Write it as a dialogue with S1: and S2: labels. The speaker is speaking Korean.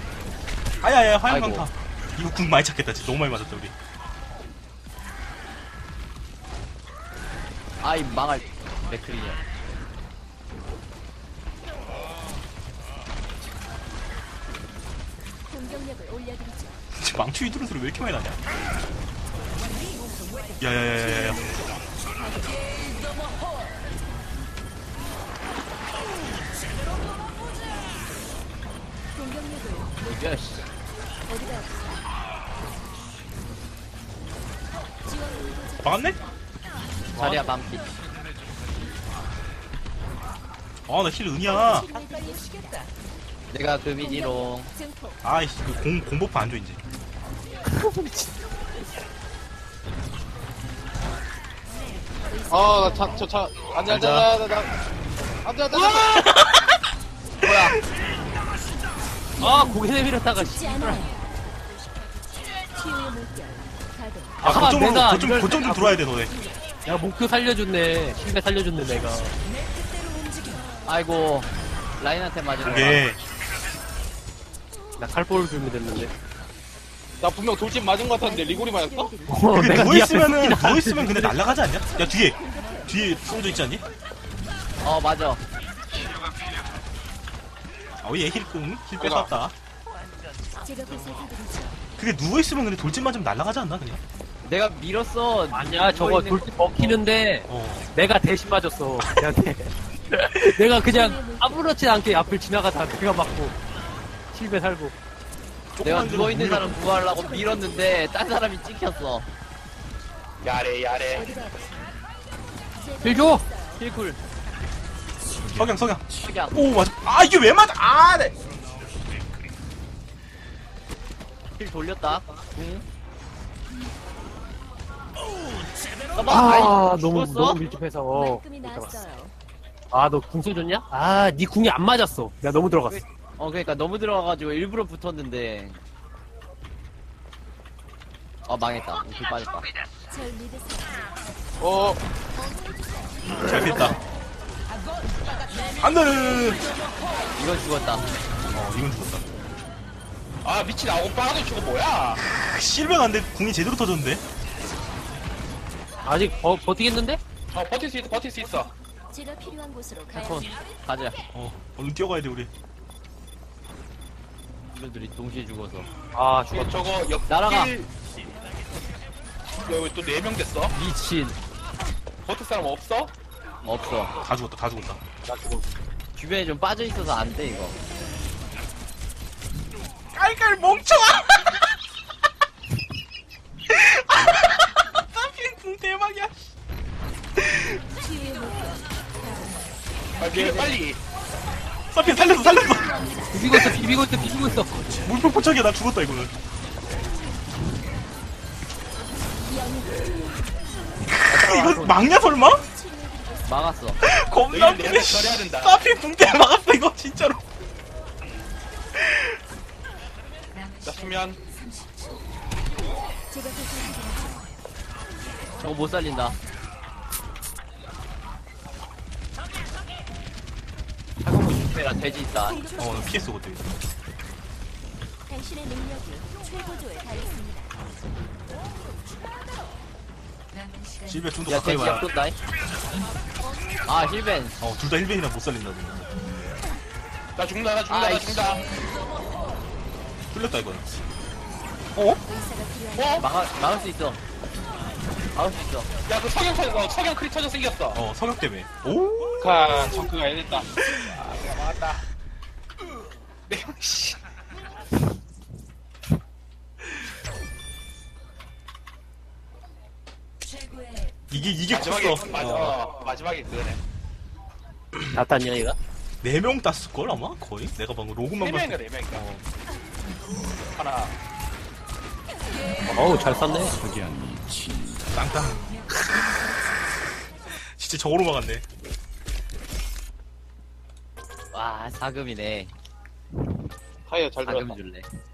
S1: 아야야 화염
S2: 아이고.
S1: 강타 이거 궁 많이 찾겠다 진짜 너무 많이 맞았다 우리
S2: 아이, 망할. 맥클리냐.
S3: 공격력을 올려드리죠.
S1: 지금 망치 휘두른 소리 왜 이렇게 많이 나냐 야야야야야
S2: 야, 씨.
S1: 막았네?
S2: 자리야, 반피.
S1: 아 나힐 은이야.
S2: 내가 그 금이지롱.
S3: 증폭.
S1: 아이씨 그 공, 공버프 안줘 이제
S4: 아, 나 차, 저 차, 안 돼, 안 돼,
S1: 앉아.
S4: 안 돼, 안 돼. 안 돼, 안 돼, 돼.
S5: 아 고개 내밀었다가
S3: 않아요. 치유의 물결. 가동.
S1: 아
S5: 아,
S1: 거점으로
S5: 내가
S1: 거점,
S5: 이걸
S1: 거점 좀 들어와야 돼 너네
S5: 야 목표 살려줬네 신배 살려줬네 내가
S2: 아이고. 라인한테 맞으러.
S1: 그게
S5: 나 칼볼 주면 됐는데
S4: 나 분명 돌진 맞은 것 같았는데, 리골이 맞았어?
S5: 어,
S1: 그게
S5: 내가 네
S1: 누워있으면은
S5: 앞에 쏘긴
S1: 누워 있으면 근데 날아가지 않냐? 야 뒤에 뒤에 쏘져 있지 않니?
S2: 어, 맞아.
S1: 어얘 힐끔 힐 뺏었다
S3: 제가 보살펴드리죠.
S1: 그게 누워 있으면 근데 돌진 맞으면 날아가지 않나 그냥?
S2: 내가 밀었어.
S5: 아니야 저거 돌진 먹히는데
S1: 어.
S5: 내가 대신 맞았어 걔한테 내가 그냥 아무렇지 않게 앞을 지나가다 내가 맞고 실베 살고
S2: 내가 누워있는 사람 구하려고 밀었는데, 딴 사람이 찍혔어.
S6: 야래 야래
S3: 어디가 아프세요?
S5: 힐 줘!
S2: 힐쿨.
S1: 석양 석양.
S2: 그냥.
S1: 오 맞아. 아 이게 왜 맞아? 아 네.
S2: 힐 돌렸다. 응.
S5: 아
S2: 아이,
S5: 너무
S2: 죽었어?
S5: 너무 밀집해서 어.
S3: 나왔어요.
S5: 아너 궁 쏘줬냐? 아 네 궁이 안 맞았어 내가 너무 들어갔어
S2: 어, 그러니까 너무 들어가가지고 일부러 붙었는데. 어, 망했다. 힐 빠졌다.
S3: 절 믿으세요.
S4: 어,
S1: 잘 됐다. 안 돼.
S2: 이건 죽었다.
S1: 어 이건 죽었다.
S6: 아 미친 아 오빠도 저거 뭐야
S1: 실명 안 돼 궁이 제대로 터졌는데.
S5: 아직 버, 버티겠는데?
S6: 어 버틸 수 있어 버틸 수 있어
S3: 제가 필요한 곳으로 가야
S2: 손.
S3: 합니다.
S2: 가자.
S1: 어 얼른 뛰어가야 돼 우리.
S2: 이분들이 동시에 죽어서.
S5: 아 죽었다
S6: 저거 옆
S2: 날아가.
S6: 여기 또 4명 됐어
S2: 미친.
S6: 버틸 사람 없어?
S2: 없어.
S1: 다 죽었다 다 죽었다.
S5: 나 죽어
S2: 주변에 좀 빠져 있어서 안 돼, 이거.
S1: 깔깔 멍청아. 사피엔 궁 대박이야.
S6: 아 비벼 빨리
S1: 사피엔 살렸어 살렸어.
S5: 비비고 있어 비비고 있어 비비고 있어
S1: 물폭 포착이야 나 죽었다 이거는. 이거 막냐 설마?
S2: 막았어.
S1: 겁나
S6: 내가 된다.
S1: 사피엔 궁대 막았어 이거 진짜로.
S6: 자 수면.
S2: 저거 못 살린다. 하고 싶으라 돼지 있다.
S1: 어나 피했어 그때.
S3: 당신의 능력이 최고조에 달했습니다.
S1: 실베 좀더
S2: 야,
S1: 가까이.
S2: 약돈다. 아, 힐벤.
S1: 어 둘 다 1벤이나 못 살린다 지금.
S6: 나 죽는다 나 죽는다 나
S2: 아이씨.
S6: 죽는다
S1: 뚫렸다 이거는.
S3: 의사가 필요한
S6: 어?
S2: 막아, 막을 수 있어. 막을 수 있어.
S6: 야그 석영 터졌어 어, 석영 크리 터져서 이겼어
S1: 어 성역 때문에. 오.
S4: 가, 정크가 해냈다.
S6: 아 내가 막았다 네 씨.
S1: 이게 이게
S6: 마지막에
S1: 컸어.
S6: 맞아 어, 마지막에 그거네
S5: 다 땄냐 얘가?
S1: 네명 땄을 걸 아마 거의. 내가 방금 로그만
S6: 4명인가
S1: 봤을 때.
S6: 4명인가 하나
S5: 어우 잘 쐈네
S1: 땅땅. 진짜 저거로 막았네.
S2: 와, 사금이네.
S4: 타이어 잘
S2: 사금
S4: 들었다.
S2: 줄래.